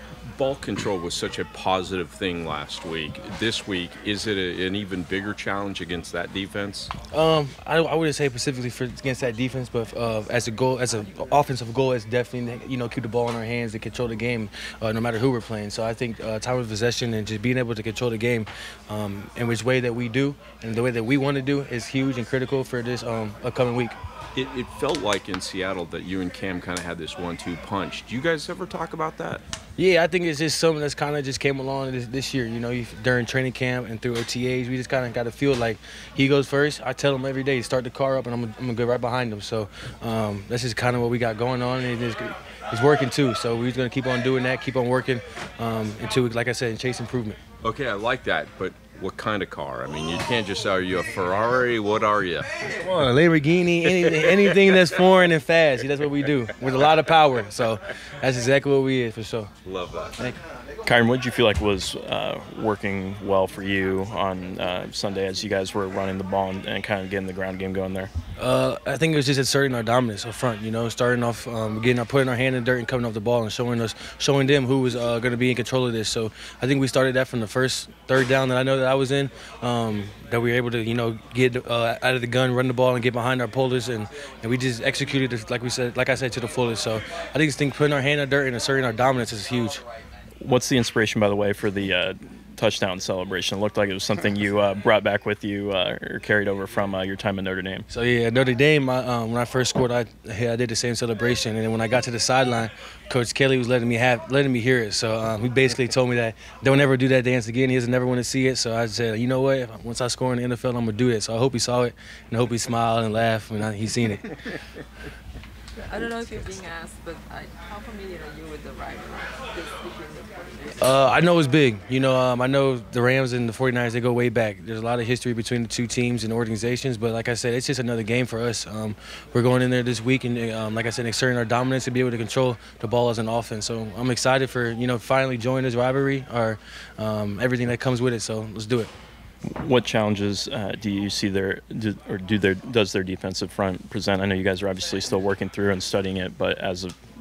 ball control was such a positive thing last week. This week, is it a, an even bigger challenge against that defense? Um, I, I, wouldn't say specifically for against that defense, but uh, as a goal, as an offensive goal, it's definitely you know keep the ball in our hands and control the game, uh, no matter who we're playing. So I think uh, time of possession and just being able to control the game um, in which way that we do and the way that we want to do is huge and critical for this um, upcoming week. It, it felt like in Seattle that you and Cam kind of had this one-two punch. Do you guys ever talk about that? Yeah, I think it's just something that's kind of just came along this, this year. You know, during training camp and through OTAs, we just kind of got to feel like he goes first. I tell him every day, start the car up, and I'm, I'm gonna go right behind him. So um, that's just kind of what we got going on, and it's, it's working too. So we're just gonna keep on doing that, keep on working um, until, like I said, chase improvement. Okay, I like that, but what kind of car? I mean, you can't just say, are you a Ferrari? What are you? Well, a Lamborghini, anything, anything that's foreign and fast. That's what we do with a lot of power. So that's exactly what we is for sure. Love that. Thank you. Kyren, what did you feel like was uh, working well for you on uh, Sunday as you guys were running the ball and, and, kind of getting the ground game going there? Uh, I think it was just asserting our dominance up front. You know, starting off, um, getting our putting our hand in the dirt and coming off the ball and showing us, showing them who was uh, going to be in control of this. So I think we started that from the first third down that I know that I was in. Um, that we were able to, you know, get uh, out of the gun, run the ball, and get behind our pullers, and, and we just executed it like we said, like I said, to the fullest. So I think this thing putting our hand in the dirt and asserting our dominance is huge. What's the inspiration, by the way, for the uh, touchdown celebration? It looked like it was something you uh, brought back with you uh, or carried over from uh, your time at Notre Dame. So yeah, Notre Dame. I, um, when I first scored, I I did the same celebration, and then when I got to the sideline, Coach Kelly was letting me have letting me hear it. So um, he basically told me that don't ever do that dance again. He doesn't never want to see it. So I said, you know what? Once I score in the NFL, I'm gonna do it. So I hope he saw it, and I hope he smiled and laughed when I, he seen it. I don't know if you're being asked, but I, how familiar are you with the rivalry uh, I know it's big. You know, um, I know the Rams and the 49ers, they go way back. There's a lot of history between the two teams and organizations, but like I said, it's just another game for us. Um, we're going in there this week and, um, like I said, exerting our dominance to be able to control the ball as an offense. So I'm excited for, you know, finally joining this rivalry or um, everything that comes with it. So let's do it. What challenges uh, do you see there, do, or do their does their defensive front present? I know you guys are obviously still working through and studying it, but as of